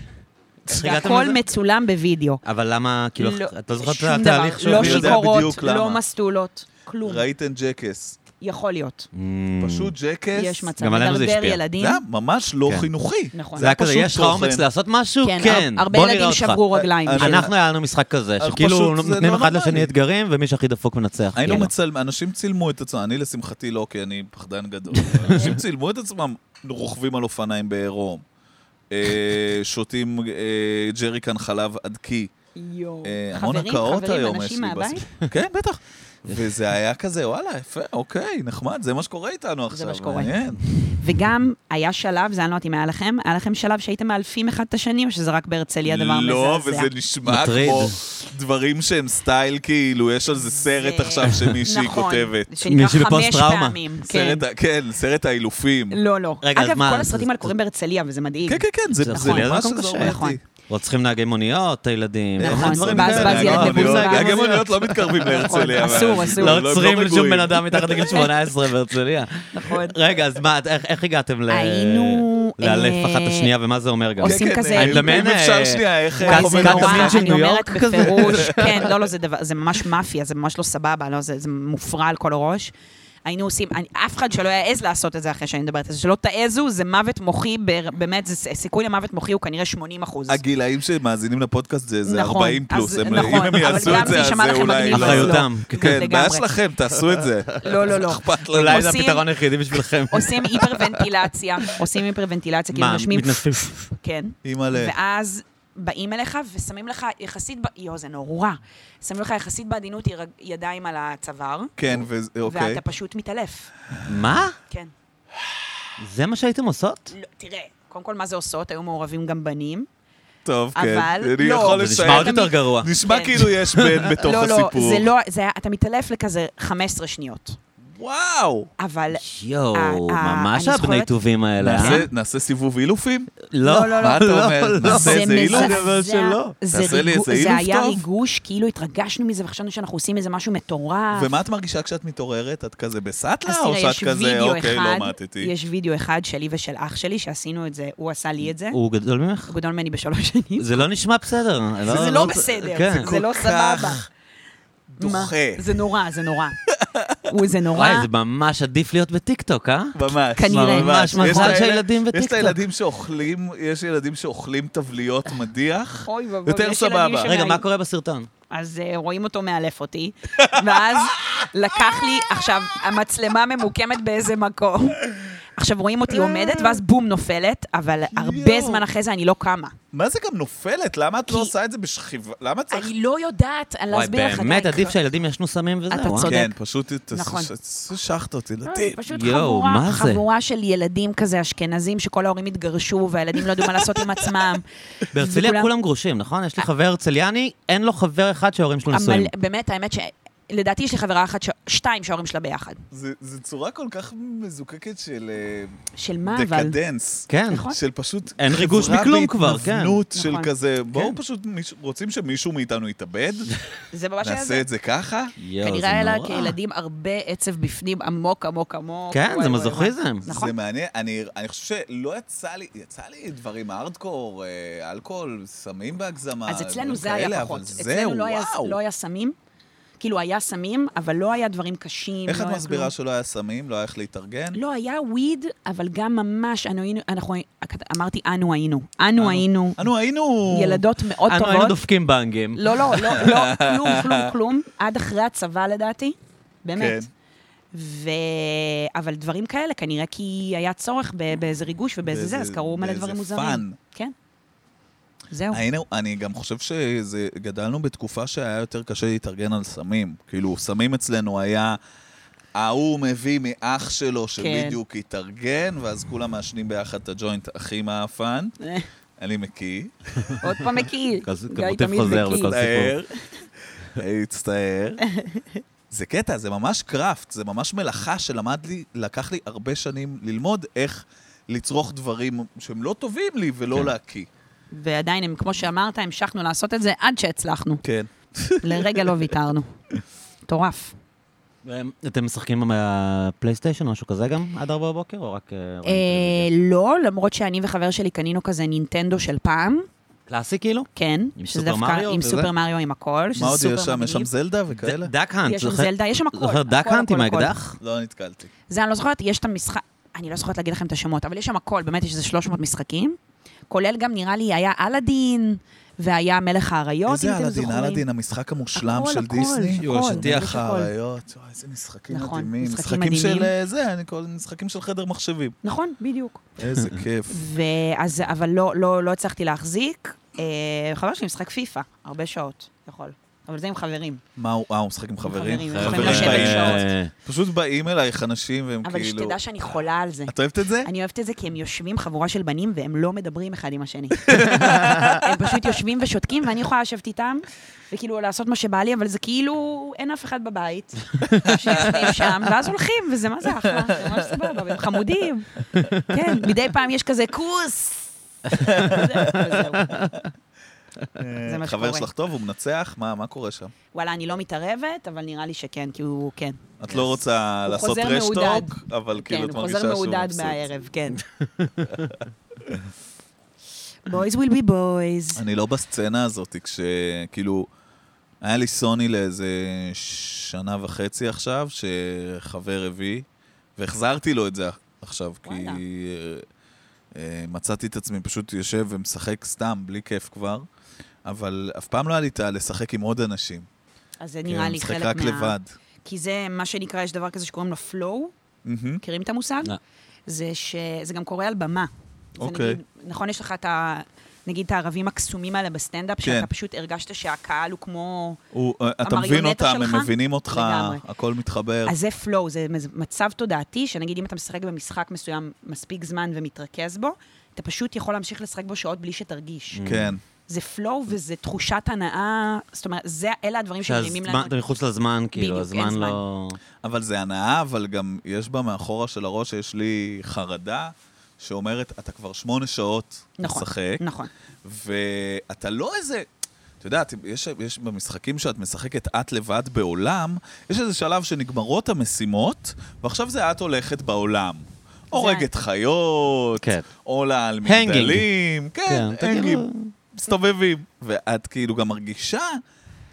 הגעתם והכל לזה? מצולם בווידאו. אבל למה, כאילו, לא, את לא זוכרת את שום התהליך דבר, לא אני יודע שיכורות, בדיוק למה. לא מסטולות, כלום. ראיתם ג'קס. יכול להיות. Mm. פשוט ג'קס. יש מצב. גם עלינו זה לדרדר השפיע. זה ילדים. היה ממש לא כן. חינוכי. נכון. זה היה כזה, פשוט יש לך תוכן. אומץ לעשות משהו? כן, אה, הרבה בוא נראה ילדים אותך. שברו רגליים. אה, שם. אנחנו, היה לנו משחק כזה, אז שכאילו פשוט זה נותנים לא אחד נורמלי. לשני אתגרים, ומי שהכי דפוק מנצח. היינו כן. כאילו. מצלמים, אנשים צילמו את עצמם, אני לשמחתי לא, כי אני פחדן גדול. אבל אנשים צילמו את עצמם רוכבים על אופניים בעירום. אה, שותים אה, ג'ריקן חלב עד קי. יואו. אה, המון חברים, הקאות היום חברים, יש אנשים לי. מהבית? בס- כן, בטח. וזה היה כזה, וואלה, יפה, אוקיי, נחמד, זה מה שקורה איתנו עכשיו. מה שקורה. מעניין. וגם היה שלב, זה אני לא יודעת אם היה לכם, היה לכם שלב שהייתם מאלפים אחד את השני, או שזה רק בהרצליה דבר מזעזע? לא, וזה נשמע מטריד. כמו דברים שהם סטייל, כאילו, יש על זה סרט זה- עכשיו שמישהי נכון, כותבת. שנקרא מישהי חמש בפוסט-טראומה. פעמים, כן. סרט ה- כן, סרט האילופים. לא, לא. רגע, אז אגב, מה, כל זה- הסרטים האלה קורים בהרצליה, וזה מדאיג. כן, כן, כן, זה זה זה נכון, ממש זה אזור קשה. בעייתי. נכון. רוצחים נהגי מוניות, את הילדים. כל נכון, מיני דברים באז- כאלה. באז ילד לא, מבוזר. לא, נהגי נכון. מוניות לא מתקרבים להרצליה. אבל- אסור, אסור. לא הם עוצרים לשום רגועים. בן אדם מתחת לגיל 18 בהרצליה. כן. נכון. רגע, אז מה, את- איך- איך הגעתם ל... היינו, לאלף אה, אחת את השנייה, ומה זה אומר גם? כן, עושים כן, כזה- אה, אני מדמיין, אם אפשר אה, שנייה, איך... וואי, איך זה עובד נורא. המוח? של אני ניו אומרת יורק כזה. בפירוש, כן, לא, לא, זה דבר- זה ממש מאפיה, זה ממש לא סבבה, לא, זה זה מופרע על כל הראש. היינו עושים, אני- אף אחד שלא יעז לעשות את זה אחרי שאני מדברת על זה, שלא תעזו, זה מוות מוחי, בר- באמת, זה- הסיכוי למוות מוחי הוא כנראה 80 אחוז. הגילאים שמאזינים לפודקאסט זה זה נכון, 40 אז- פלוס. הם- נכון, אם הם אבל יעשו גם את זה זה, אז יישמע זה לכם אולי מגניב, לא... אבל זה לא. אחריותם. כן, בעיה לגמרי. שלכם, תעשו את זה. לא, לא, לא. אכפת לנו. אולי זה עושים- הפתרון היחידי בשבילכם. עושים היפרוונטילציה, עושים היפרוונטילציה, מה, כאילו אה, נושמים, מתנשפים? כן. אימא'לה. ואז באים אליך ושמים לך יחסית, ב- יואו, זה נורא. שמים לך יחסית בעדינות ירג- ידיים על הצוואר, כן, וזה- אוקיי. ואתה פשוט מתעלף. מה? כן. זה מה שהייתם עושות? לא, תראה, קודם כל, מה זה עושות? היו מעורבים גם בנים. טוב, כן. אבל אני לא. יכול זה לשער. נשמע עוד יותר גרוע. נשמע כן. כאילו יש בן בתוך לא, לא, הסיפור. זה לא, זה היה, אתה מתעלף לכזה 15 שניות. וואו! אבל... יואו, אה, אה, ממש אני זוכרת- הבני טובים האלה, אה? נעשה- נעשה סיבוב אילופים? לא, לא, מה אתה אומר? נעשה איזה אילוף? מזעזע. אבל שלא. זה תעשה לי ריגו- איזה זה אילוף היה טוב. ריגוש, כאילו התרגשנו מזה וחשבנו שאנחנו עושים איזה משהו מטורף. ומה את מרגישה כשאת מתעוררת? את כזה אה. אז בסאטלה, או תראה, שאת יש כזה, וידאו אוקיי, אחד, לא מעטתי? יש וידאו אחד שלי ושל אח שלי שעשינו את זה, הוא עשה לי את זה, הוא גדול ממך? הוא גדול ממני בשלוש שנים. זה לא נשמע בסדר. זה לא בסדר, כן. זה לא כל סבבה. כך מה? דוחה. זה נורא, זה נורא. הוא- זה נורא. וואי, זה ממש עדיף להיות בטיקטוק, אה? ממש. כנראה. ממש יש מזל את האלה- שהילדים יש את בטיקטוק. הילדים שאוכלים, יש ילדים שאוכלים תבליות מדיח. אה. אוי ואבוי, יותר יש ילדים סבבה. ש- רגע, שמעי- מה קורה בסרטון? אז אה, רואים אותו מאלף אותי, ואז לקח לי, עכשיו, המצלמה ממוקמת באיזה מקום. עכשיו רואים אותי עומדת, ואז בום נופלת, אבל הרבה יואו. זמן אחרי זה אני לא קמה. מה זה גם נופלת? למה את כי- לא עושה את זה בשכיבה? למה צריך... אני לא יודעת, אני וואי, להסביר לך. באמת די. עדיף שהילדים ישנו סמים וזהו. אתה אה? צודק. כן, פשוט ת- נכון. ש- שחת אותי, לא, זה לדעתי. פשוט יואו, חבורה, מה זה? חבורה של ילדים כזה אשכנזים, שכל ההורים התגרשו, והילדים לא ידעו מה לעשות עם עצמם. בהרצליה וכולם- כולם גרושים, נכון? יש לי חבר הרצליאני, אין לו חבר אחד שההורים שלו נשואים. אבל באמת, האמת ש... לדעתי יש לי חברה אחת, ש... שתיים שההורים שלה ביחד. זה זה צורה כל כך מזוקקת של אה, של מה אבל? דקדנס. כן. נכון. של פשוט אין ריגוש מכלום כבר, כן. חברה בהתנוונות של נכון. כזה, בואו פשוט, מישהו- רוצים שמישהו מאיתנו יתאבד? זה ממש היה זה. נעשה את זה ככה? יואו, זה כנראה היה לה נורא. כילדים הרבה עצב בפנים עמוק עמוק עמוק. כן, וואי, זה וואי, מזוכיזם. וואי. זה נכון. מעניין, אני, אני חושב שלא יצא לי, יצא לי דברים הארדקור, אה, אלכוהול, סמים בהגזמה. אז אצלנו דברים זה היה כאלה, פחות. אבל זה, אצלנו לא היה- וואו. לא היה סמים. כאילו, היה סמים, אבל לא היה דברים קשים. איך לא את היה כלום. מסבירה שלא היה סמים? לא היה איך להתארגן? לא, היה וויד, אבל גם ממש, אנו היינו, אנחנו, אמרתי, אנו היינו. אנו היינו אנו היינו... ילדות מאוד אנו היינו טובות. דופקים בנגים. לא, לא, לא, לא, כלום, כלום, כלום, עד אחרי הצבא לדעתי, כן. באמת. ו... אבל דברים כאלה, כנראה כי היה צורך ב- באיזה ריגוש ובאיזה זה, באיזה- אז קרו מלא באיזה דברים מוזרים. פאן. כן. זהו. היינו, אני גם חושב שגדלנו בתקופה שהיה יותר קשה להתארגן על סמים. כאילו, סמים אצלנו היה... ההוא מביא מאח כן. שלו שבדיוק התארגן, ואז כולם מעשנים ביחד את הג'וינט הכי מאפן. אה, אני מקיא. עוד פעם מקיא. כזה- גיא כמוטיב תמיד חוזר מקיא. בכל- מצטער. הצטער. זה קטע, זה ממש קראפט, זה ממש מלאכה שלמד לי, לקח לי הרבה שנים ללמוד איך לצרוך דברים שהם לא טובים לי ולא כן. להקיא. ועדיין, הם, כמו שאמרת, המשכנו לעשות את זה עד שהצלחנו. כן. לרגע לא ויתרנו. מטורף. אה, אתם משחקים בפלייסטיישן או משהו כזה גם עד ארבע בבוקר, או רק... אה, רואים אה, טלוויזיה? לא, למרות שאני וחבר שלי קנינו כזה נינטנדו של פעם, קלאסי כאילו? כן. עם שזה סופר דווקא- מריו עם וזה? סופר מריו, עם הכל, שזה מה עוד סופר יש שם? יש שם מגניב. זלדה וכאלה? דק האנט, יש שם זוכר- זלדה, יש שם הכל. זוכר דק הכל, האנט עם הכל, הכל. האקדח? לא נתקלתי. זה אני לא זוכרת, יש את המשחק, אני לא זוכרת להגיד לכם את השמות, אבל יש שם הכל, באמת יש איזה 300 משחקים, כולל גם נראה לי היה אלאדין, והיה מלך האריות, איזה לא אם אתם אלאדין, זוכרים. אלאדין, המשחק המושלם הכל, של הכל, דיסני. הכל, יו, השטיח הכל. האריות, יואו, איזה משחקים נכון, מדהימים. משחקים משחקים של מדהימים. אה, זה, אני קורא לזה משחקים של חדר מחשבים. נכון, בדיוק. איזה כיף. ואז, אבל לא, לא, לא הצלחתי להחזיק. אה, חבר שלי משחק פיפא, הרבה שעות, יכול. אבל זה עם חברים. מה, הוא אה, הוא משחק עם חברים? חברים, הם יכולים חברים לשבת באים. שעות. אה, פשוט באים אלייך אנשים והם אבל כאילו... שתדע שאני חולה על זה. את אוהבת את זה? אני אוהבת את זה כי הם יושבים חבורה של בנים והם לא מדברים אחד עם השני. הם פשוט יושבים ושותקים ואני יכולה לשבת איתם, וכאילו לעשות מה שבא לי, אבל זה כאילו אין אף אחד בבית. שיושבים שם, ואז הולכים, וזה מה זה אחלה, זה ממש סבבה, והם חמודים. כן, מדי פעם יש כזה כוס. וזהו. זה מה אה, חבר שקורה. שלך טוב, הוא מנצח? מה, מה קורה שם? וואלה, אני לא מתערבת, אבל נראה לי שכן, כי הוא, כן. את לא רוצה הוא לעשות חוזר רשטוק, מעודד. אבל כן, כאילו את הוא מרגישה חוזר שהוא מעודד מבסוט. מהערב, כן. boys will be boys. אני לא בסצנה הזאת, כשכאילו, היה לי סוני לאיזה שנה וחצי עכשיו, שחבר הביא, והחזרתי לו את זה עכשיו, כי וואלה. אה, אה, מצאתי את עצמי פשוט יושב ומשחק סתם, בלי כיף כבר, אבל אף פעם לא היה לי את ה... לשחק עם עוד אנשים. אז זה כי נראה אני לי כן, משחק חלק רק מה... לבד. כי זה מה שנקרא, יש דבר כזה שקוראים לו flow, מהמם. מכירים את המושג? לא. זה שזה גם קורה על במה. זה אוקיי. נגיד- נכון, יש לך את ה... נגיד את הערבים הקסומים האלה בסטנדאפ, כן. שאתה פשוט הרגשת שהקהל הוא כמו... הוא- אה, אתה מבין המריונטה אותם, הם שלך? מבינים אותך, לגמרי. הכל מתחבר. אז זה flow, זה מז- מצב תודעתי, שנגיד אם אתה משחק במשחק מסוים מספיק זמן ומתרכז בו, אתה פשוט יכול להמשיך לשחק בו שעות בלי שתרגיש. כן. זה flow וזה תחושת הנאה, זאת אומרת, זה, אלה הדברים שהזמן- שמרימים לנו. אתה אה, מחוץ לזמן, כאילו, בדיוק, אין הזמן זמן. לא... אבל זה הנאה, אבל גם יש בה מאחורה של הראש, יש לי חרדה שאומרת, אתה כבר שמונה שעות נכון, משחק, נכון. ואתה לא איזה... את יודעת, יש, יש במשחקים שאת משחקת את לבד בעולם, יש איזה שלב שנגמרות המשימות, ועכשיו זה את הולכת בעולם. הורגת חיות, כן. עולה על Hanging. מגדלים, כן, כן, אתה hanging, כאילו- מסתובבים. ואת כאילו גם מרגישה,